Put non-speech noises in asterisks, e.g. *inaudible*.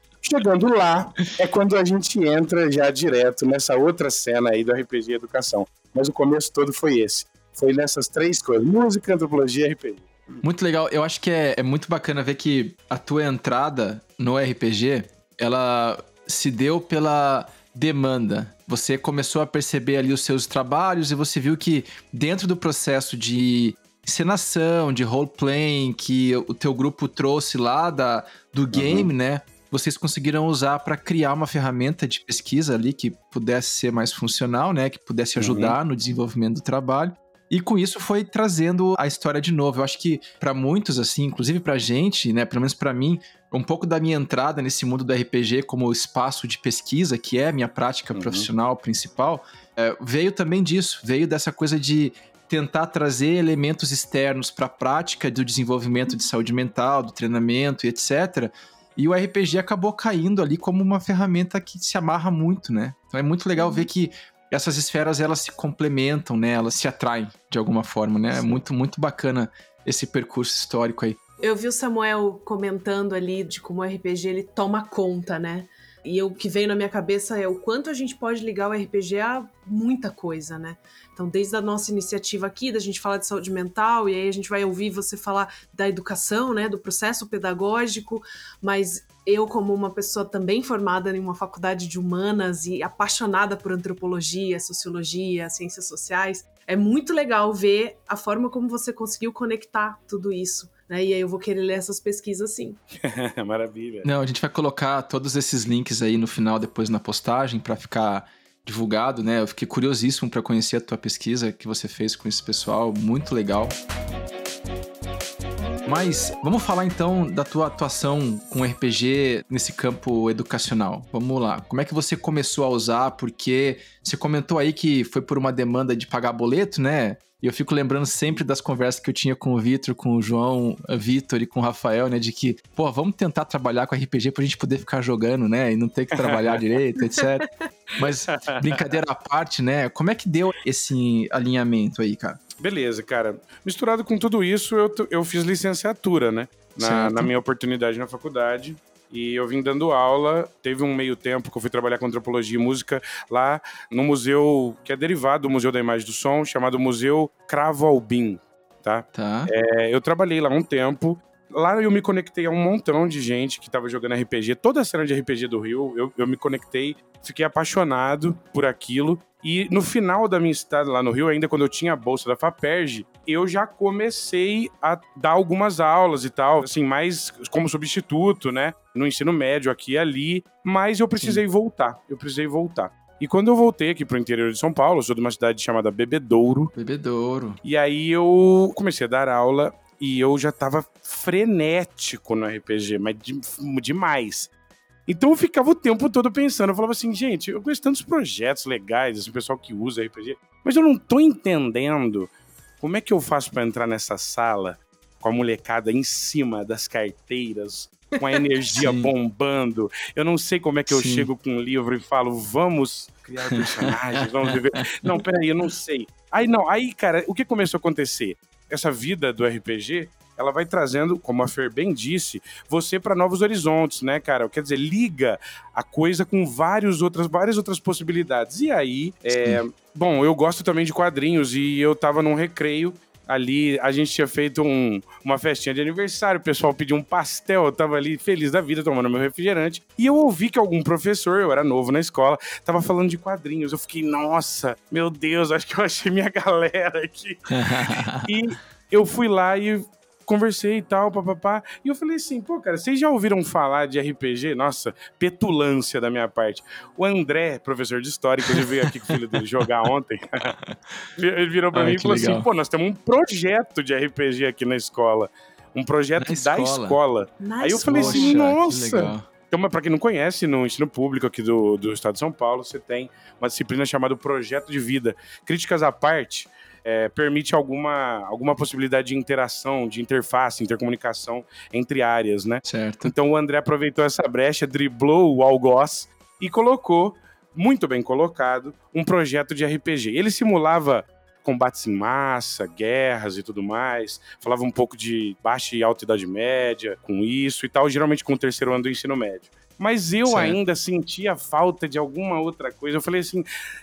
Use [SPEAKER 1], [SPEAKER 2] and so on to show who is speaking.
[SPEAKER 1] Chegando lá, é quando a gente entra já direto nessa outra cena aí do RPG educação. Mas o começo todo foi esse. Foi nessas três coisas: música, antropologia e RPG.
[SPEAKER 2] Muito legal. Eu acho que é, é muito bacana ver que a tua entrada no RPG, ela se deu pela demanda. Você começou a perceber ali os seus trabalhos e você viu que dentro do processo de encenação, de role-playing que o teu grupo trouxe lá da, do game, né? Vocês conseguiram usar para criar uma ferramenta de pesquisa ali que pudesse ser mais funcional, né? Que pudesse ajudar no desenvolvimento do trabalho. E com isso foi trazendo a história de novo. Eu acho que para muitos, assim, inclusive pra gente, né, pelo menos pra mim, um pouco da minha entrada nesse mundo do RPG como espaço de pesquisa, que é a minha prática
[SPEAKER 1] Uhum.
[SPEAKER 2] profissional principal, é, veio também disso. Veio dessa coisa de tentar trazer elementos externos para a prática do desenvolvimento de saúde mental, do treinamento e etc. E o RPG acabou caindo ali como uma ferramenta que se amarra muito, né? Então é muito legal ver que essas esferas elas se complementam, né? Elas se atraem de alguma forma, né? É muito muito bacana esse percurso histórico aí.
[SPEAKER 3] Eu vi o Samuel comentando ali de como o RPG ele toma conta, né? E o que veio na minha cabeça é o quanto a gente pode ligar o RPG a muita coisa, né? Então, desde a nossa iniciativa aqui, da gente falar de saúde mental, e aí a gente vai ouvir você falar da educação, né? Do processo pedagógico, mas eu, como uma pessoa também formada em uma faculdade de humanas e apaixonada por antropologia, sociologia, ciências sociais, é muito legal ver a forma como você conseguiu conectar tudo isso. Né? E aí eu vou querer ler essas pesquisas sim. *laughs*
[SPEAKER 1] Maravilha.
[SPEAKER 2] Não, a gente vai colocar todos esses links aí no final depois na postagem para ficar divulgado, né? Eu fiquei curiosíssimo para conhecer a tua pesquisa que você fez com esse pessoal, muito legal. Mas vamos falar então da tua atuação com RPG nesse campo educacional. Vamos lá. Como é que você começou a usar? Porque você comentou aí que foi por uma demanda de pagar boleto, né? E eu fico lembrando sempre das conversas que eu tinha com o Vitor, com o João, o Vitor e com o Rafael, né? De que, pô, vamos tentar trabalhar com RPG pra gente poder ficar jogando, né? E não ter que trabalhar *laughs* direito, etc. Mas, brincadeira à parte, né? Como é que deu esse alinhamento aí, cara?
[SPEAKER 1] Beleza, cara. Misturado com tudo isso, eu, eu fiz licenciatura, né? Na, na minha oportunidade na faculdade. E eu vim dando aula, teve um meio tempo que eu fui trabalhar com antropologia e música lá no museu que é derivado do Museu da Imagem do Som, chamado Museu Cravo Albim, tá?
[SPEAKER 2] Tá.
[SPEAKER 1] É, eu trabalhei lá um tempo. Lá eu me conectei a um montão de gente que tava jogando RPG. Toda a cena de RPG do Rio, eu, eu me conectei, fiquei apaixonado por aquilo. E no final da minha estada lá no Rio, ainda quando eu tinha a bolsa da FAPERJ, eu já comecei a dar algumas aulas e tal, assim, mais como substituto, né? No ensino médio aqui e ali. Mas eu precisei Sim. voltar. Eu precisei voltar. E quando eu voltei aqui pro interior de São Paulo, eu sou de uma cidade chamada Bebedouro.
[SPEAKER 2] Bebedouro.
[SPEAKER 1] E aí eu comecei a dar aula e eu já tava frenético no RPG, mas de, demais. Então eu ficava o tempo todo pensando, eu falava assim, gente, eu conheço tantos projetos legais, esse pessoal que usa RPG, mas eu não tô entendendo como é que eu faço para entrar nessa sala com a molecada em cima das carteiras, com a energia bombando. Eu não sei como é que eu Sim. chego com um livro e falo, vamos criar personagens, vamos viver. *laughs* Não, peraí, eu não sei. Aí não, aí, cara, o que começou a acontecer? Essa vida do RPG ela vai trazendo, como a Fer bem disse, você para novos horizontes, né, cara? Quer dizer, liga a coisa com vários outras, várias outras possibilidades. E aí, é, bom, eu gosto também de quadrinhos e eu tava num recreio ali a gente tinha feito um, uma festinha de aniversário, o pessoal pediu um pastel, eu tava ali feliz da vida tomando meu refrigerante, e eu ouvi que algum professor, eu era novo na escola, tava falando de quadrinhos. Eu fiquei, nossa, meu Deus, acho que eu achei minha *laughs* galera aqui. *laughs* e eu fui lá e conversei e tal, papapá. E eu falei assim, pô, cara, vocês já ouviram falar de RPG? Nossa, petulância da minha parte. O André, professor de história, que veio aqui com o filho dele jogar *laughs* ontem, ele virou pra Ai, mim e falou assim, legal. assim, pô, nós temos um projeto de RPG aqui na escola. Um projeto na da escola. escola. Aí eu falei assim, nossa... Então, para quem não conhece, no ensino público aqui do, do estado de São Paulo, você tem uma disciplina chamada Projeto de Vida. Críticas à parte, é, permite alguma, alguma possibilidade de interação, de interface, intercomunicação entre áreas, né?
[SPEAKER 2] Certo.
[SPEAKER 1] Então o André aproveitou essa brecha, driblou o algoz e colocou, muito bem colocado, um projeto de RPG. Ele simulava combates em massa, guerras e tudo mais. Falava um pouco de baixa e alta idade média com isso e tal, geralmente com o terceiro ano do ensino médio. Mas eu certo. ainda sentia falta de alguma outra coisa. Eu falei assim: